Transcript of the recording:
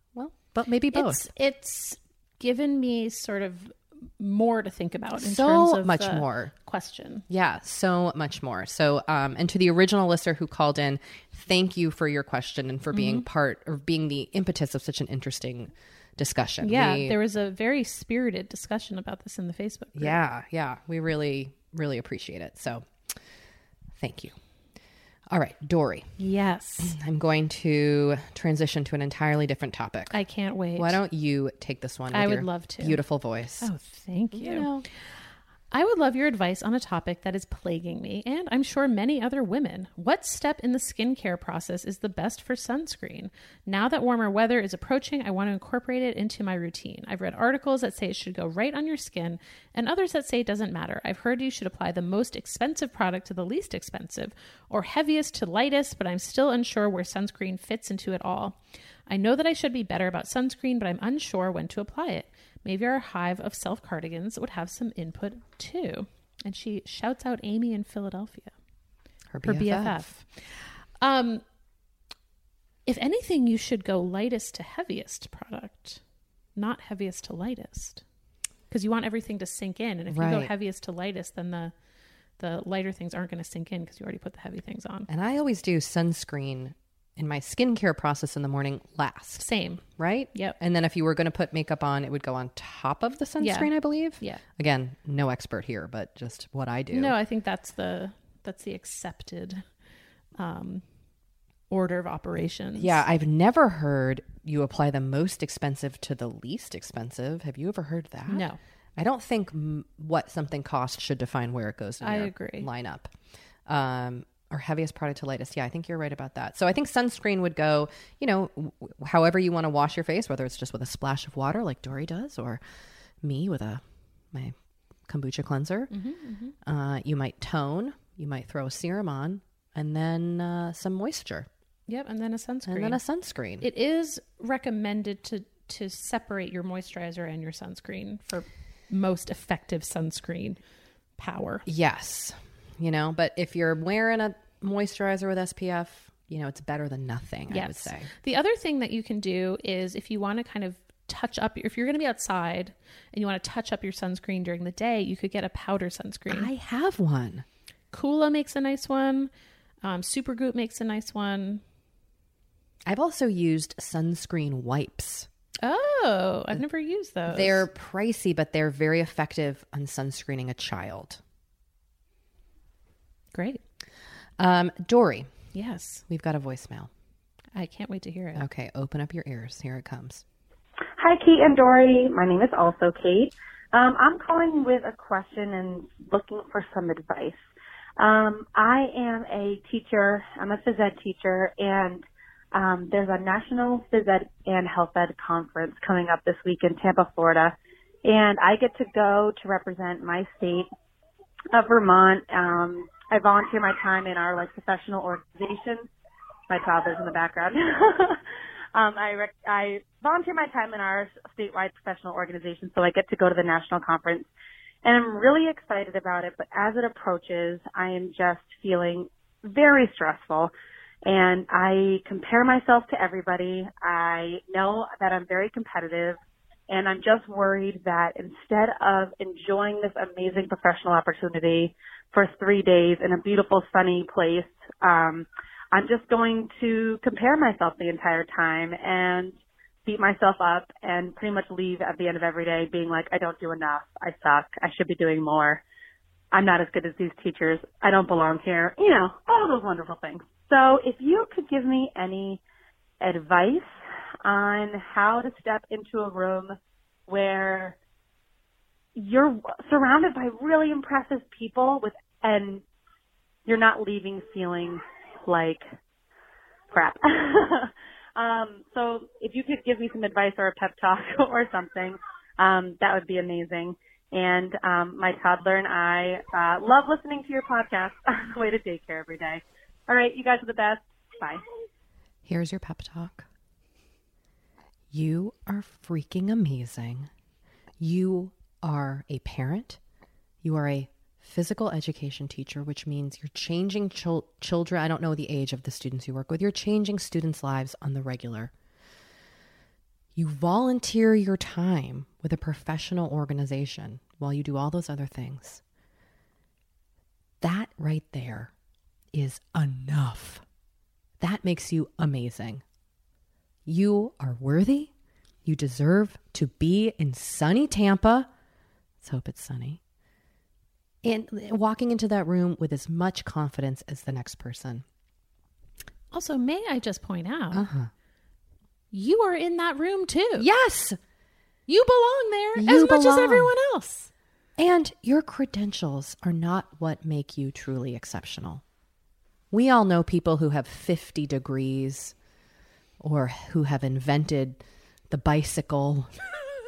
Well, but maybe both. It's it's given me sort of more to think about in So terms of much more. question. Yeah, so much more. So, um, and to the original listener who called in, thank you for your question and for being part or being the impetus of such an interesting discussion. Yeah, We- there was a very spirited discussion about this in the Facebook group. yeah, yeah. We really, really appreciate it. So, thank you. All right, Doree, Yes. I'm going to transition to an entirely different topic. I can't wait. Why don't you take this one? I would love to. Beautiful voice. Oh, thank you. You know, I would love your advice on a topic that is plaguing me, and I'm sure many other women. What step in the skincare process is the best for sunscreen? Now that warmer weather is approaching, I want to incorporate it into my routine. I've read articles that say it should go right on your skin, and others that say it doesn't matter. I've heard you should apply the most expensive product to the least expensive, or heaviest to lightest, but I'm still unsure where sunscreen fits into it all. I know that I should be better about sunscreen, but I'm unsure when to apply it. Maybe our hive of self cardigans would have some input too. And she shouts out Amy in Philadelphia, her her BFF. BFF. Um, if anything, you should go lightest to heaviest product, not heaviest to lightest, because you want everything to sink in. And if you go heaviest to lightest, then the the lighter things aren't going to sink in because you already put the heavy things on. And I always do sunscreen in my skincare process in the morning last. Same. right? Yep. And then if you were going to put makeup on, it would go on top of the sunscreen, I believe. Yeah. Again, no expert here, but just what I do. No, I think that's the that's the accepted um, order of operations. Yeah, I've never heard you apply the most expensive to the least expensive. Have you ever heard that? No. I don't think m- what something costs should define where it goes in I your agree. lineup. Um, or heaviest product to lightest. Yeah, I think you're right about that. So I think sunscreen would go, you know, w- however you want to wash your face, whether it's just with a splash of water like Doree does, or me with a my kombucha cleanser. Mm-hmm, Uh, you might tone. You might throw a serum on, and then uh, some moisture, Yep, and then a sunscreen. and then a sunscreen. it is recommended to to separate your moisturizer and your sunscreen for most effective sunscreen power. Yes. You know, but if you're wearing a moisturizer with SPF, you know, it's better than nothing, I would say. The other thing that you can do is if you want to kind of touch up if you're going to be outside and you want to touch up your sunscreen during the day, you could get a powder sunscreen. I have one. Coola makes a nice one. Um, Supergoop makes a nice one. I've also used sunscreen wipes. Oh, I've never used those. They're pricey, but they're very effective on sunscreening a child. Great. Um, Doree, Yes, we've got a voicemail. I can't wait to hear it. Okay, open up your ears. Here it comes. Hi, Kate and Doree. My name is also Kate. Um, I'm calling with a question and looking for some advice. Um, I am a teacher. I'm a phys ed teacher, and um, there's a national phys ed and health ed conference coming up this week in Tampa, Florida, and I get to go to represent my state of Vermont. Um, I volunteer my time in our like professional organization. My toddler's in the background. um, I rec- I volunteer my time in our statewide professional organization, so I get to go to the national conference, and I'm really excited about it. But as it approaches, I am just feeling very stressful, and I compare myself to everybody. I know that I'm very competitive. And I'm just worried that instead of enjoying this amazing professional opportunity for three days in a beautiful sunny place, um, I'm just going to compare myself the entire time and beat myself up and pretty much leave at the end of every day being like, I don't do enough. I suck. I should be doing more. I'm not as good as these teachers. I don't belong here. You know, all those wonderful things. So if you could give me any advice on how to step into a room where you're surrounded by really impressive people with and you're not leaving feeling like crap. um, so if you could give me some advice or a pep talk or something, um, that would be amazing. And um, my toddler and I uh, love listening to your podcast on the way to daycare every day. All right, you guys are the best. Bye. Here's your pep talk. You are freaking amazing. You are a parent. You are a physical education teacher, which means you're changing chil- children. I don't know the age of the students you work with. You're changing students' lives on the regular. You volunteer your time with a professional organization while you do all those other things. That right there is enough. That makes you amazing. You are worthy. You deserve to be in sunny Tampa. Let's hope it's sunny. And walking into that room with as much confidence as the next person. Also, may I just point out, Uh-huh. you are in that room too. Yes. You belong there You as much as everyone else. And your credentials are not what make you truly exceptional. We all know people who have 50 degrees or who have invented the bicycle.